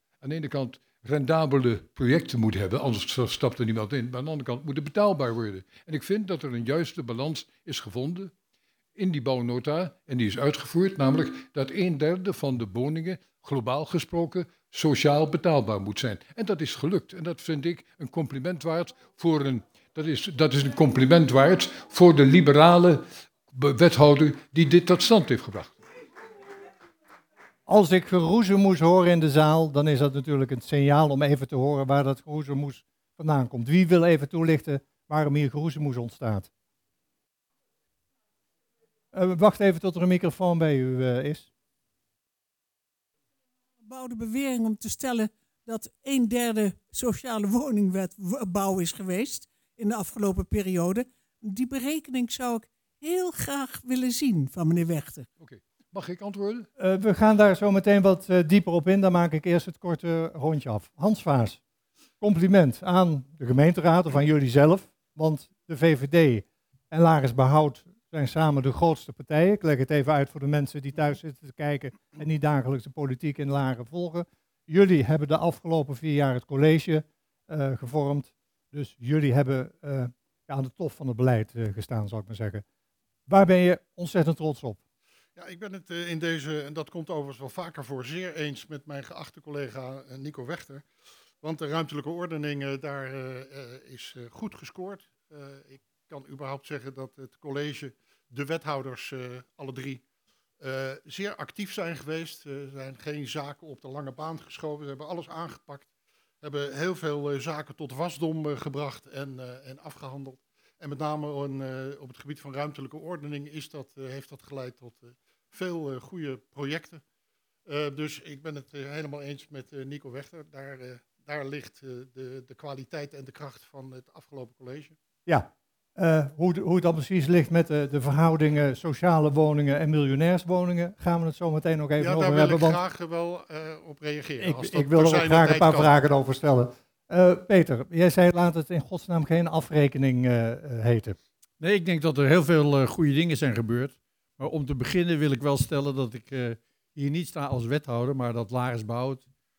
aan de ene kant rendabele projecten moet hebben, anders stapt er niemand in. Maar aan de andere kant moet het betaalbaar worden. En ik vind dat er een juiste balans is gevonden in die bouwnota, en die is uitgevoerd, namelijk dat een derde van de woningen globaal gesproken sociaal betaalbaar moet zijn. En dat is gelukt. En dat vind ik een compliment waard voor een, dat is, dat is een compliment waard voor de liberale wethouder die dit tot stand heeft gebracht. Als ik geroezemoes hoor in de zaal, dan is dat natuurlijk een signaal om even te horen waar dat geroezemoes vandaan komt. Wie wil even toelichten waarom hier geroezemoes ontstaat? Uh, wacht even tot er een microfoon bij u uh, is. Bouwde bewering om te stellen dat een derde sociale woningbouw is geweest in de afgelopen periode. Die berekening zou ik heel graag willen zien van meneer Wechter. Oké, mag ik antwoorden? Uh, we gaan daar zo meteen wat dieper op in. Dan maak ik eerst het korte rondje af. Hans Vaas, compliment aan de gemeenteraad of aan jullie zelf. Want de VVD en Laris Behoud zijn samen de grootste partijen. Ik leg het even uit voor de mensen die thuis zitten te kijken en niet dagelijks de politiek in Laren volgen. Jullie hebben de afgelopen vier jaar het college uh, gevormd. Dus jullie hebben aan de top van het beleid gestaan, zou ik maar zeggen. Waar ben je ontzettend trots op? Ja, ik ben het in deze, en dat komt overigens wel vaker voor, zeer eens met mijn geachte collega Nico Wechter. Want de ruimtelijke ordening, daar is goed gescoord. ik kan überhaupt zeggen dat het college, de wethouders, alle drie, zeer actief zijn geweest. Er zijn geen zaken op de lange baan geschoven. Ze hebben alles aangepakt. Hebben heel veel zaken tot wasdom gebracht en, en afgehandeld. En met name op het gebied van ruimtelijke ordening is dat, heeft dat geleid tot veel goede projecten. dus ik ben het helemaal eens met Nico Wechter. Daar, daar ligt de, de kwaliteit en de kracht van het afgelopen college. Ja, uh, hoe, hoe het dan precies ligt met de, de, verhoudingen sociale woningen en miljonairswoningen, gaan we het zo meteen nog even ja, over hebben. Daar wil ik graag wel uh, op reageren. Ik, ik wil er ook graag een paar vragen over stellen. Uh, Peter, jij zei laat het in godsnaam geen afrekening heten. Nee, ik denk dat er heel veel goede dingen zijn gebeurd. Maar om te beginnen wil ik wel stellen dat ik hier niet sta als wethouder, maar dat Laris Bout